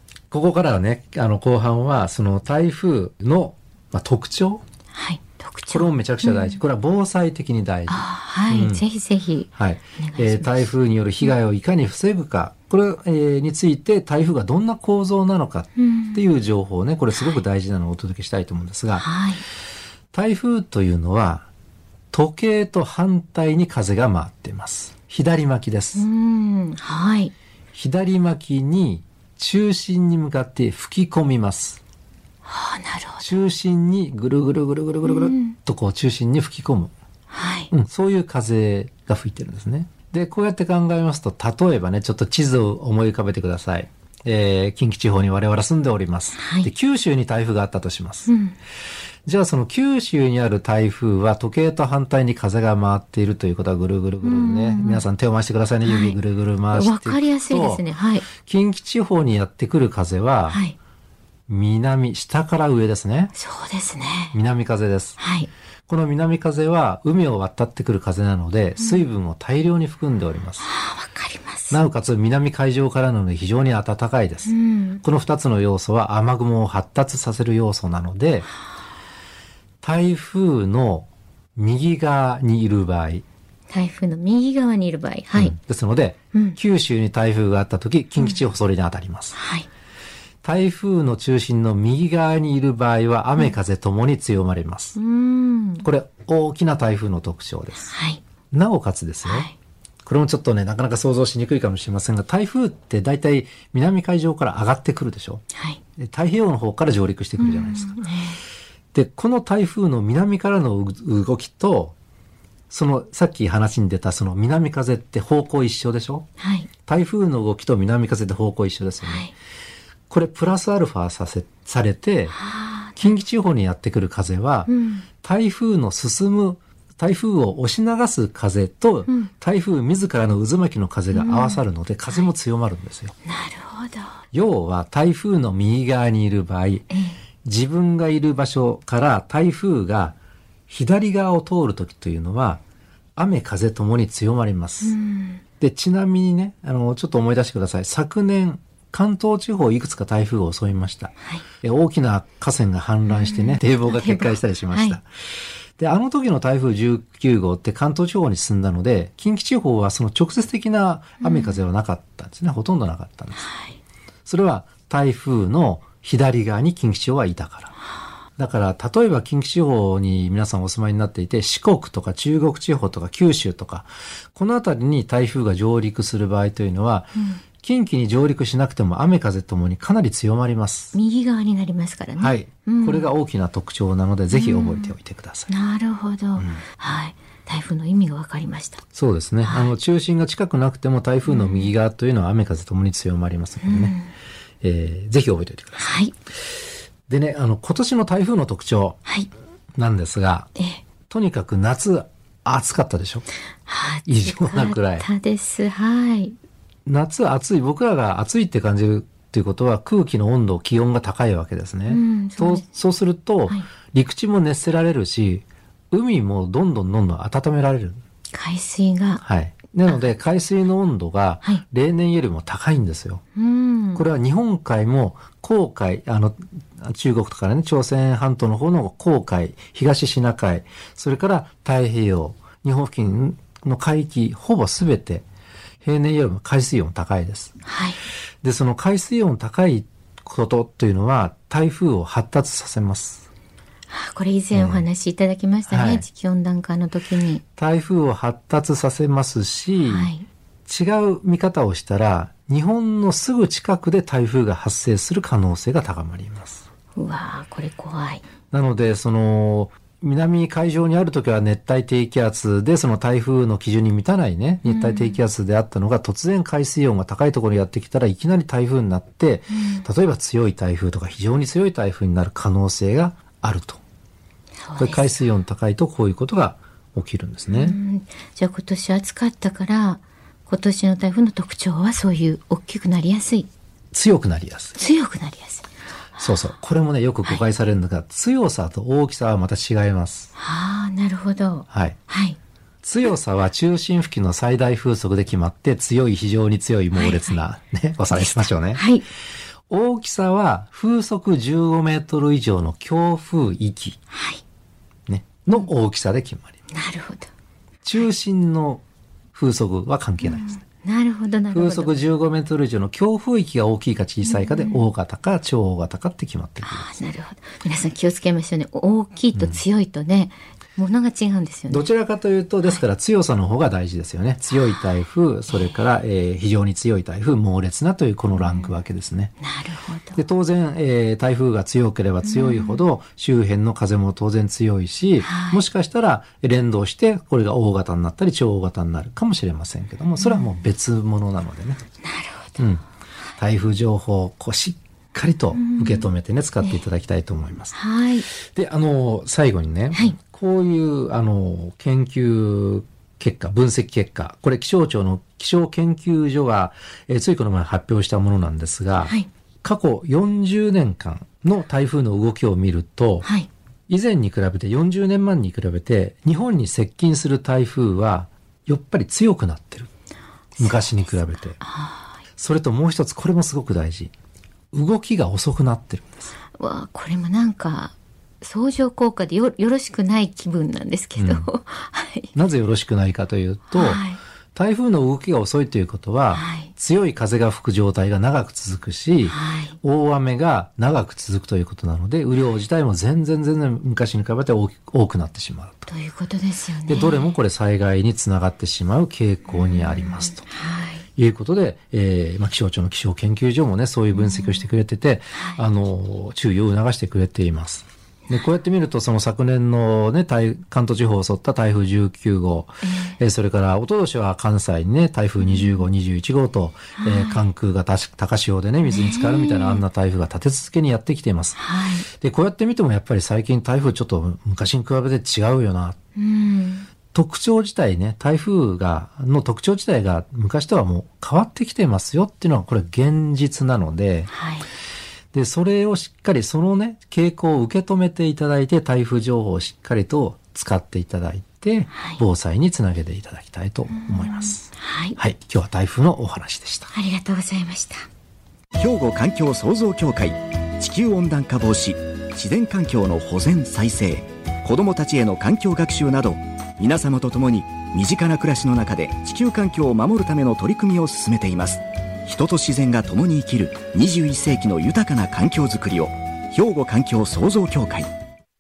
ここからはね、あの、後半は、その台風の、まあ、特徴はい、特徴。これもめちゃくちゃ大事。これは防災的に大事あ。はい、うんぜひぜひ。はいえー台風による被害をいかに防ぐか、これ、えーについて台風がどんな構造なのかうんっていう情報をね、これすごく大事なのをお届けしたいと思うんですが、はい。台風というのは、時計と反対に風が回っています。左巻きでうす。ん、はい。左巻きに中心に向かって吹き込みます。はあ、なるほど。中心にぐるぐるぐるぐるぐるぐるっとこう中心に吹き込む。はい。うん、そういう風が吹いてるんですね。で、こうやって考えますと、例えばね、ちょっと地図を思い浮かべてください。えー、近畿地方に我々住んでおります。はいで、九州に台風があったとします。うん。じゃあその九州にある台風は時計と反対に風が回っているということはぐるぐるぐるね。皆さん手を回してくださいね。指ぐるぐる回して。わかりやすいですね。はい。近畿地方にやってくる風は、はい。南、下から上ですね。そうですね。南風です。はい。この南風は海を渡ってくる風なので、水分を大量に含んでおります。ああ、わかります。なおかつ南海上からなので非常に暖かいです。うん。この二つの要素は雨雲を発達させる要素なので、台風の右側にいる場合、台風の右側にいる場合。はい。うんですので、うん九州に台風があった時、近畿地方それに当たります。はい。台風の中心の右側にいる場合は雨風ともに強まります。うん。これ大きな台風の特徴です。はい。なおかつですよ。はい。これもちょっとね、なかなか想像しにくいかもしれませんが、台風って大体南海上から上がってくるでしょ？はい。で太平洋の方から上陸してくるじゃないですか。で、この台風の南からのう動きと、そのさっき話に出たその南風って方向一緒でしょ？はい。台風の動きと南風って方向一緒ですよね。はい。これプラスアルファさせ、されて、はあ。近畿地方にやってくる風は、うん。台風の進む、台風を押し流す風と、うん台風自らの渦巻きの風が合わさるので、風も強まるんですよ。なるほど。要は台風の右側にいる場合、ええ。自分がいる場所から台風が左側を通るときというのは、雨風ともに強まります。うん。で、ちなみにね、あの、ちょっと思い出してください。昨年、関東地方いくつか台風が襲いました。はい。え大きな河川が氾濫してね、堤防が決壊したりしました。はで、あの時の台風19号って関東地方に進んだので、近畿地方はその直接的な雨風はなかったんですね。ほとんどなかったんです。はい。それは台風の左側に近畿地方はいたから。だから、例えば近畿地方に皆さんお住まいになっていて、四国とか中国地方とか九州とか、この辺りに台風が上陸する場合というのは、近畿に上陸しなくても雨風ともにかなり強まります。右側になりますからね。はい。うんこれが大きな特徴なので、ぜひ覚えておいてください。なるほど。はい。台風の意味が分かりました。そうですね。あの、中心が近くなくても台風の右側というのは雨風ともに強まりますのでね。えーぜひ覚えておいてください。はい。でね、あの、今年の台風の特徴はい。なんですが、ええ。とにかく夏暑かったでしょ？はい。異常なくらい暑かったです。はい。夏暑い、僕らが暑いって感じるっていうことは空気の温度、気温が高いわけですね。うんそうそうすると、はい陸地も熱せられるし、海もどんどんどんどん温められる。海水が。はい。なので、海水の温度がはい例年よりも高いんですよ。うん。これは日本海も黄海、あの、中国とかね、朝鮮半島の方の黄海、東シナ海、それから太平洋、日本付近の海域、ほぼすべて、平年よりも海水温高いです。はい。で、その海水温高いことというのは、台風を発達させます。あこれ以前お話しいただきましたね。はい地球温暖化の時に。台風を発達させますし、はい。違う見方をしたら、日本のすぐ近くで台風が発生する可能性が高まります。うわーこれ怖い。なので、その、南海上にある時は熱帯低気圧で、その台風の基準に満たないね、熱帯低気圧であったのが、突然海水温が高いところにやってきたらいきなり台風になって、例えば強い台風とか非常に強い台風になる可能性があると。これ海水温高いとこういうことが起きるんですね。うんじゃあ今年暑かったから、今年の台風の特徴はそういう大きくなりやすい。強くなりやすい。強くなりやすい。そうそう。これもね、よく誤解されるのが、強さと大きさはまた違います。ああ、なるほど。はい。はい。強さは中心付近の最大風速で決まって、強い、非常に強い、猛烈な、ね、おさらいしましょうね。はい。大きさは風速15メートル以上の強風域、はい。ね、の大きさで決まります。なるほど。中心の風速は関係ないですね。なるほど、なるほど。風速15メートル以上の強風域が大きいか小さいかで、大型か超大型かって決まってくる。ああ、なるほど。皆さん気をつけましょうね。大きいと強いとね、ものが違うんですよね。どちらかというと、ですから強さの方が大事ですよね。強い台風、それから、えー非常に強い台風、猛烈なというこのランク分けですね。なるほど。で当然、えー台風が強ければ強いほど、周辺の風も当然強いし、はいもしかしたら連動して、これが大型になったり超大型になるかもしれませんけども、それはもう別物なのでね。なるほど。うん。台風情報をこうしっかりと受け止めてね、使っていただきたいと思います。はい。で、あの、最後にね、はいこういう、あの、研究結果、分析結果、これ気象庁の気象研究所が、えーついこの前発表したものなんですが、はい。過去40年間の台風の動きを見ると、はい。以前に比べて40年前に比べて、日本に接近する台風は、やっぱり強くなってる。昔に比べて。それともう一つ、これもすごく大事。動きが遅くなってるんです。わあ、これもなんか、相乗効果でよよろしくない気分なんですけど。はい。なぜよろしくないかというと、はい台風の動きが遅いということは、はい強い風が吹く状態が長く続くし、はい。大雨が長く続くということなので、雨量自体も全然全然昔に比べて大き多くなってしまうと。ということですよね。で、どれもこれ災害につながってしまう傾向にありますと。はい。いうことで、えーまあ、気象庁の気象研究所もね、そういう分析をしてくれてて、あの、注意を促してくれています。で、こうやって見ると、その昨年のね、台関東地方を襲った台風19号、えーそれから、一昨年は関西にね、台風20号、21号と、えー関空が高潮でね、水に浸かるみたいなあんな台風が立て続けにやってきています。はい。で、こうやって見てもやっぱり最近台風ちょっと昔に比べて違うよな。うん。特徴自体ね、台風が、の特徴自体が昔とはもう変わってきてますよっていうのはこれ現実なので、はい。で、それをしっかりそのね、傾向を受け止めていただいて、台風情報をしっかりと使っていただいて、はい防災につなげていただきたいと思います。はい。はい、今日は台風のお話でした。ありがとうございました。兵庫環境創造協会地球温暖化防止自然環境の保全再生子どもたちへの環境学習など皆様と共に身近な暮らしの中で地球環境を守るための取り組みを進めています。人と自然が共に生きる21世紀の豊かな環境づくりを兵庫環境創造協会